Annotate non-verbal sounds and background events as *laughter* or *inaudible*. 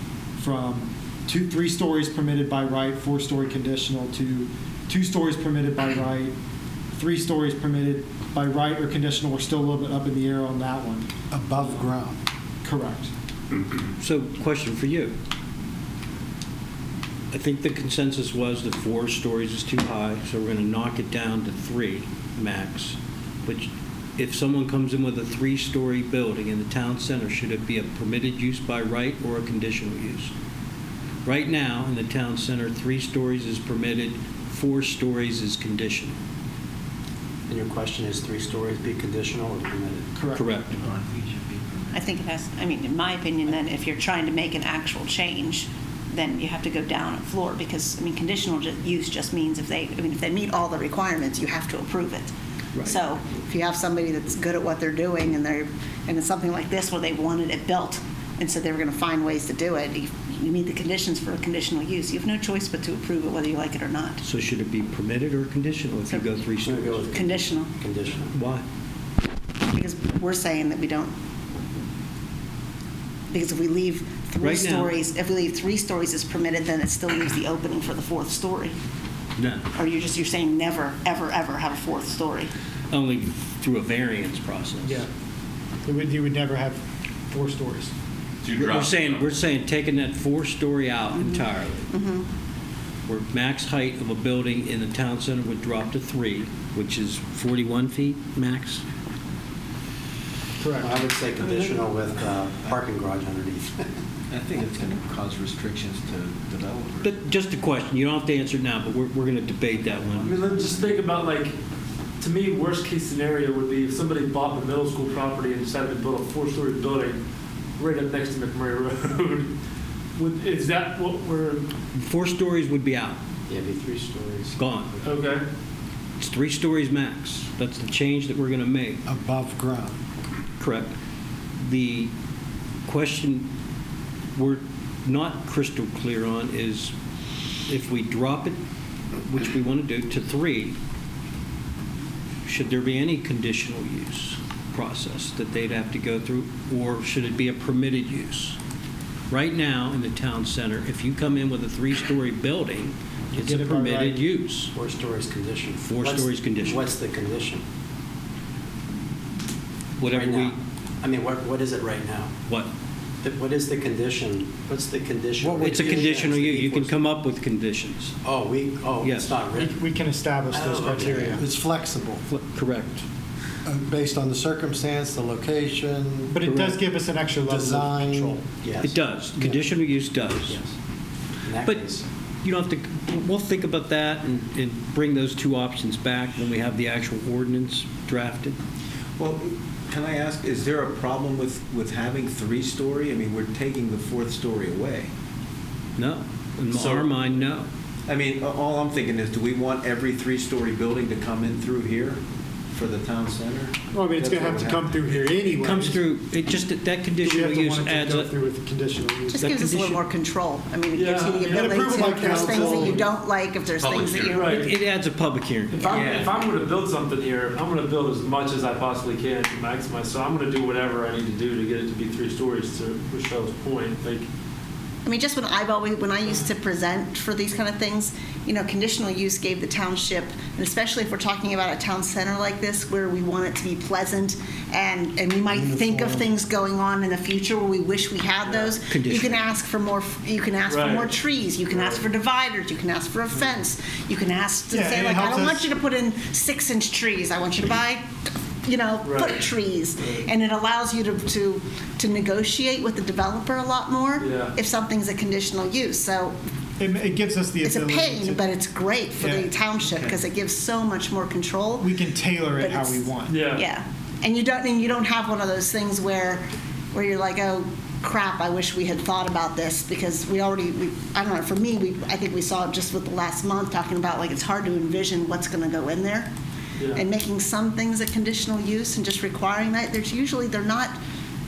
from two, three stories permitted by right, four story conditional to two stories permitted by right, three stories permitted by right or conditional. We're still a little bit up in the air on that one. above ground. Correct. So, question for you. I think the consensus was that four stories is too high, so we're going to knock it down to three max. But if someone comes in with a three-story building in the town center, should it be a permitted use by right or a conditional use? Right now, in the town center, three stories is permitted, four stories is conditional. And your question is three stories be conditional or permitted? Correct. Correct. I think it has, I mean, in my opinion, then if you're trying to make an actual change, then you have to go down a floor because, I mean, conditional ju- use just means if they, I mean, if they meet all the requirements, you have to approve it. Right. So if you have somebody that's good at what they're doing and they're, and it's something like this where they wanted it built and so they were going to find ways to do it, you you meet the conditions for a conditional use. You have no choice but to approve it whether you like it or not. So should it be permitted or conditional if you go three I'm gonna go stories? with- Conditional. Conditional. Why? Because we're saying that we don't, because if we leave three Right now- stories, if we leave three stories as permitted, then it still leaves the opening for the fourth story. No. Or you're just, you're saying never, ever, ever have a fourth story. Only through a variance process. You would, you would never have four stories. Two We're drops. saying, we're saying taking that four-story out entirely. Mm-hmm. Where max height of a building in the town center would drop to three, which is 41 feet max? Correct. I would say conditional with uh, parking garage underneath. *laughs* I think it's going to cause restrictions to developers. But just a question, you don't have to answer it now, but we're, we're going to debate that I one. mean, let's just think about like, to me, worst case scenario would be if somebody bought the middle school property and decided to build a four-story building right up next to McMurray *laughs* Road. Would, is that what we're, Four stories would be out, Yeah, be three stories. gone. okay? It's three stories max. That's the change that we're going to make. Above ground. Correct. The question we're not crystal clear on is if we drop it, which we want to do, to three, should there be any conditional use process that they'd have to go through, or should it be a permitted use? Right now, in the town center, if you come in with a three-story building, You it's get a it by right. permitted use. Four stories conditional. Four What's- stories conditional. What's the condition? Whatever Right we, now? I mean, what, what is it right now? what? The- What is the condition? What's the condition? It's a conditional use. You can come up with conditions. Oh, we, oh, Yes. it's not We, written. we can establish those Oh, okay. criteria. It's flexible, Fl- Correct. uh, based on the circumstance, the location. But it does give us an extra level Design. of control. Yes. It does. Conditional use does. Yes. In that But case. you don't have to, we'll think about that and, and bring those two options back when we have the actual ordinance drafted. Well, can I ask, is there a problem with, with having three-story? I mean, we're taking the fourth story away. No. In So- our mind, no. I mean, a- all I'm thinking is, do we want every three-story building to come in through here for the town center? Well, I mean, it's going That's to what have to would come happen. through here anyway. It comes through, it just, that conditional use adds Go up. through with the conditional use. Just The gives us a condition- little more control. I mean, it gives Yeah, you the and ability approval to, by if there's things that council. you don't like, if there's Public things that hearing. you. Right. It adds a public hearing. If I'm, Yeah. if I'm going to build something here, I'm going to build as much as I possibly can to maximize. So I'm going to do whatever I need to do to get it to be three stories. To Rochelle's point, like I mean, just when I, when I used to present for these kind of things, you know, conditional use gave the township, and especially if we're talking about a town center like this, where we want it to be pleasant, and, and we might think of Uniform. things going on in the future where we wish we had those. You can Conditional. ask for more, you can ask for Right. more trees, you can ask for dividers, you can ask for a fence, you can ask to Yeah, say and it like, I helps don't us- want you to put in six-inch trees, I want you to buy, you know, foot Right. trees. And it allows you to, to, to negotiate with the developer a lot more Yeah. if something's a conditional use. So It, it gives us the it's a ability pain, to, but it's great for Yeah. the township because it gives so much more control. we can tailor it but how it's- we want. yeah, Yeah. And you don't, and you don't have one of those things where, where you're like, oh, crap, I wish we had thought about this because we already, we, I don't know, for me, we, I think we saw it just with the last month talking about like, it's hard to envision what's going to go in there. Yeah. And making some things a conditional use and just requiring that, there's usually, they're not,